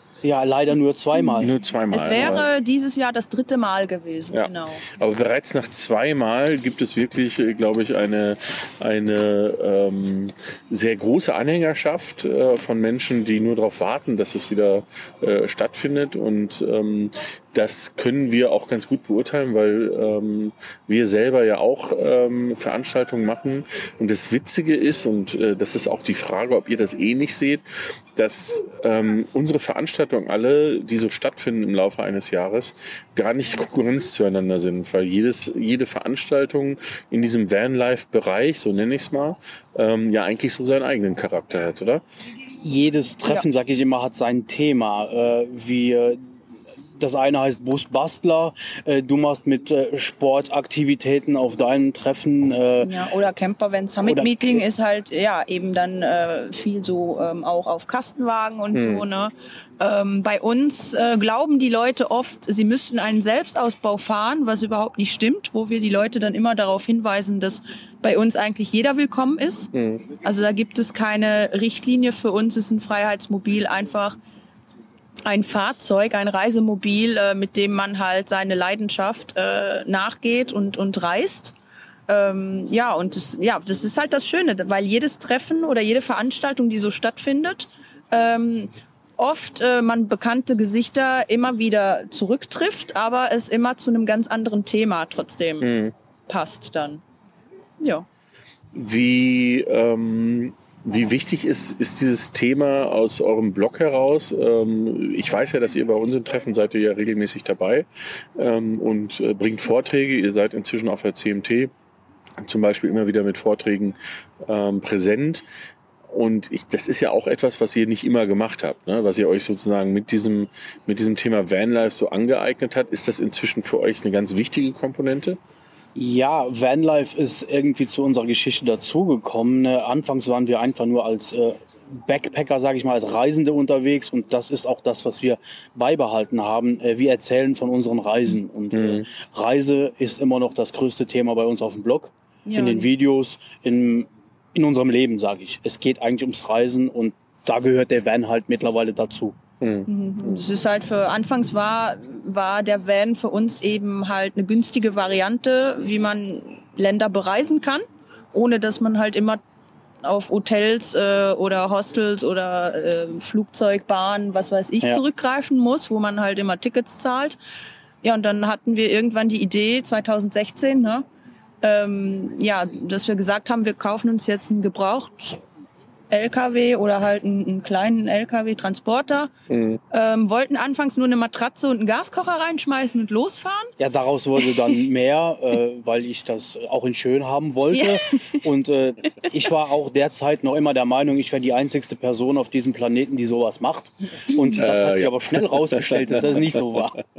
Ja, leider nur zweimal. Nur zweimal. Es wäre dieses Jahr das dritte Mal gewesen. Ja. Genau. Aber bereits nach zweimal gibt es wirklich, äh, glaube ich, eine, eine ähm, sehr große Anhängerschaft äh, von Menschen, die nur darauf warten, dass es wieder äh, stattfindet. Und ähm, das können wir auch ganz gut beurteilen, weil ähm, wir selber ja auch ähm, Veranstaltungen machen. Und das Witzige ist, und äh, das ist auch die Frage, ob ihr das ähnlich seht, dass ähm, unsere Veranstaltungen alle, die so stattfinden im Laufe eines Jahres, gar nicht Konkurrenz zueinander sind, weil jedes, jede Veranstaltung in diesem Vanlife-Bereich, so nenne ich es mal, ähm, ja eigentlich so seinen eigenen Charakter hat, oder? Jedes Treffen, sag ich immer, hat sein Thema. Äh, wie äh, das eine heißt Busbastler. Äh, du machst mit äh, Sportaktivitäten auf deinen Treffen. Äh, Ja, oder Camper, wenn Summit Oder- Meeting ist halt ja eben dann äh, viel so ähm, auch auf Kastenwagen und so. Ne? Ähm, bei uns äh, glauben die Leute oft, sie müssten einen Selbstausbau fahren, was überhaupt nicht stimmt, wo wir die Leute dann immer darauf hinweisen, dass bei uns eigentlich jeder willkommen ist. Also da gibt es keine Richtlinie. Für uns ist ein Freiheitsmobil einfach ein Fahrzeug, ein Reisemobil, äh, mit dem man halt seine Leidenschaft äh, nachgeht und, und reist. Ähm, ja, und das, ja, das ist halt das Schöne, weil jedes Treffen oder jede Veranstaltung, die so stattfindet, ähm, oft äh, man bekannte Gesichter immer wieder zurücktrifft, aber es immer zu einem ganz anderen Thema trotzdem passt dann. Ja. Wie, ähm, wie wichtig ist, ist dieses Thema aus eurem Blog heraus? Ähm, ich weiß ja, dass ihr bei unseren Treffen seid ihr ja regelmäßig dabei ähm, und äh, bringt Vorträge. Ihr seid inzwischen auf der CMT zum Beispiel immer wieder mit Vorträgen ähm, präsent. Und ich, das ist ja auch etwas, was ihr nicht immer gemacht habt, ne? was ihr euch sozusagen mit diesem, mit diesem Thema Vanlife so angeeignet hat. Ist das inzwischen für euch eine ganz wichtige Komponente? Ja, Vanlife ist irgendwie zu unserer Geschichte dazugekommen. Ne? Anfangs waren wir einfach nur als äh, Backpacker, sage ich mal, als Reisende unterwegs und das ist auch das, was wir beibehalten haben. Äh, wir erzählen von unseren Reisen und äh, Reise ist immer noch das größte Thema bei uns auf dem Blog, Ja. in den Videos, in, in unserem Leben, sage ich. Es geht eigentlich ums Reisen und da gehört der Van halt mittlerweile dazu. Es ist halt für anfangs war war der Van für uns eben halt eine günstige Variante, wie man Länder bereisen kann, ohne dass man halt immer auf Hotels äh, oder Hostels oder äh, Flugzeug, Bahn, was weiß ich, Ja. zurückgreifen muss, wo man halt immer Tickets zahlt. Ja, und dann hatten wir irgendwann die Idee 2016, ne? Ähm, ja, dass wir gesagt haben, wir kaufen uns jetzt einen gebraucht LKW oder halt einen, einen kleinen LKW-Transporter. Ähm, wollten anfangs nur eine Matratze und einen Gaskocher reinschmeißen und losfahren. Ja, daraus wurde dann mehr, äh, weil ich das auch in schön haben wollte. Und äh, ich war auch derzeit noch immer der Meinung, ich wäre die einzigste Person auf diesem Planeten, die sowas macht. Und das Äh, hat sich ja. aber schnell rausgestellt, dass das nicht so war.